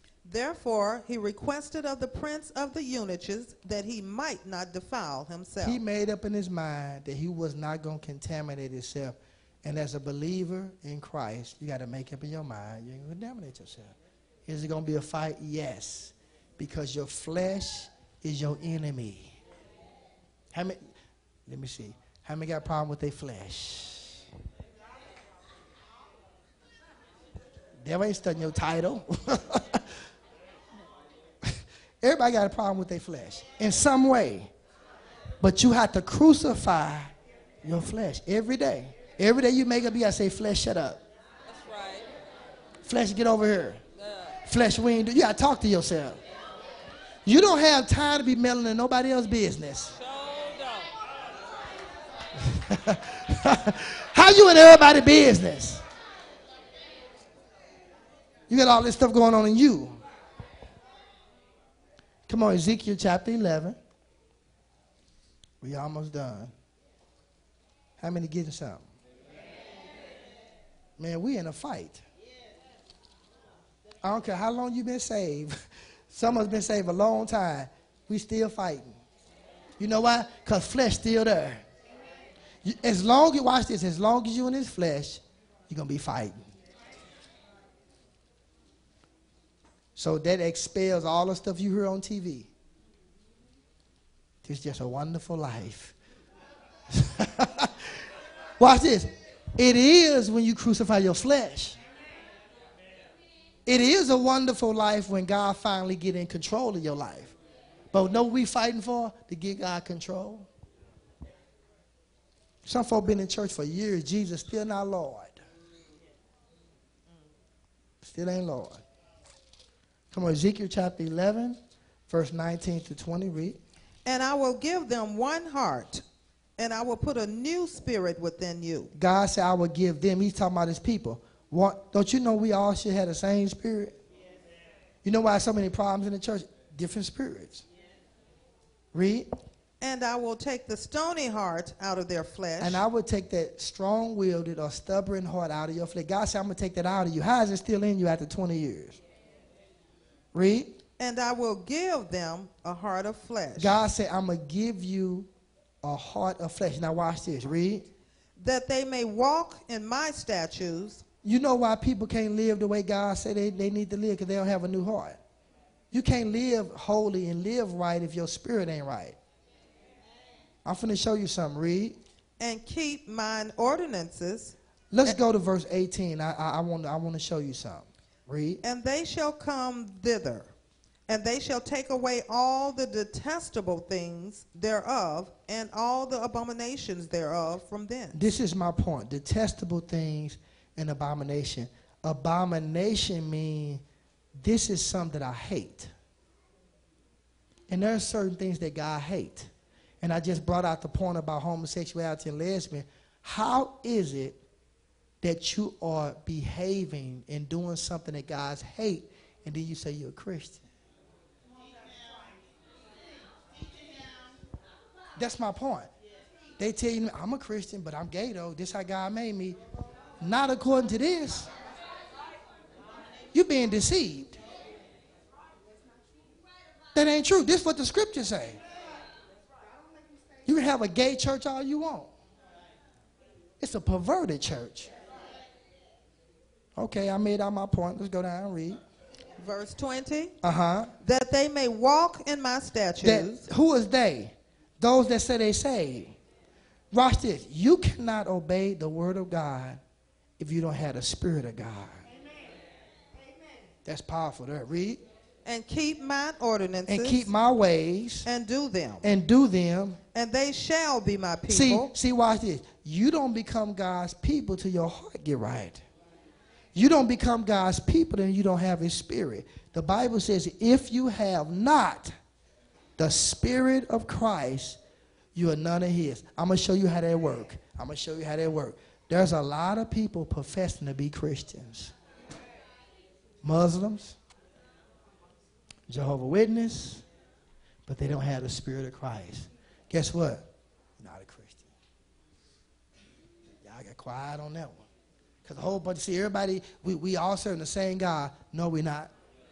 therefore he requested of the prince of the eunuchs that he might not defile himself. He made up in his mind that he was not going to contaminate himself. And as a believer in Christ, you got to make up in your mind you ain't going to contaminate yourself. Is it going to be a fight? Yes. Because your flesh is your enemy. How many, let me see. How many got a problem with their flesh? Devil ain't studying your title. Everybody got a problem with their flesh in some way. But you have to crucify your flesh every day. Every day you make up, you gotta say, flesh, shut up. That's right. Flesh, get over here. Flesh, we ain't do. You gotta talk to yourself. You don't have time to be meddling in nobody else's business. How you in everybody's business? You got all this stuff going on in you. Come on, Ezekiel chapter 11. We almost done. How many getting something? Man, we in a fight. I don't care how long you've been saved. Some of us been saved a long time. We still fighting. You know why? Because flesh still there. As long as, you watch this, as long as you in this flesh, you're going to be fighting. So that expels all the stuff you hear on TV. It's just a wonderful life. watch this. It is when you crucify your flesh. It is a wonderful life when God finally get in control of your life. But know we fighting for? To get God control. Some folk been in church for years. Jesus still not Lord. Still ain't Lord. Come on, Ezekiel chapter 11, verse 19 to 20. Read. and I will give them one heart, and I will put a new spirit within you. God said, I will give them. He's talking about his people. What, don't you know we all should have the same spirit? You know why so many problems in the church? Different spirits. Read. And I will take the stony heart out of their flesh. And I will take that strong willed or stubborn heart out of your flesh. God said, I'm going to take that out of you. How is it still in you after 20 years? Read. and I will give them a heart of flesh. God said, I'm going to give you a heart of flesh. Now watch this. Read. that they may walk in my statutes You know why people can't live the way God said they, they need to live? Because they don't have a new heart. You can't live holy and live right if your spirit ain't right. I'm finna show you something. Read. and keep mine ordinances, Let's go to verse 18. I, I, I want to show you something. Read. and they shall come thither, and they shall take away all the detestable things thereof, and all the abominations thereof from thence. This is my point. Detestable things and abomination. Abomination means this is something that I hate. And there are certain things that God hates. And I just brought out the point about homosexuality and lesbian. How is it that you are behaving and doing something that God's hate, and then you say you're a Christian? That's my point. They tell you, I'm a Christian, but I'm gay though. This how God made me. Not according to this. You're being deceived. That ain't true. This is what the scriptures say. You can have a gay church all you want. It's a perverted church. Okay, I made out my point. Let's go down and read. Verse 20 Uh huh. that they may walk in my That statutes, who is they? Those that say they saved. Watch this. You cannot obey the word of God if you don't have the spirit of God. Amen. That's powerful. There. Read. and keep mine ordinances, And keep my ways and do them, and do them. and they shall be my See, people. see, watch this. You don't become God's people till your heart get right. You don't become God's people and you don't have his spirit. The Bible says if you have not the spirit of Christ, you are none of his. I'm going to show you how that work. I'm going to show you how that work. There's a lot of people professing to be Christians. Muslims, Jehovah Witness, but they don't have the spirit of Christ. Guess what? Not a Christian. Y'all got quiet on that one. Because a whole bunch, see, everybody, we, we all serving the same God. No, we're not.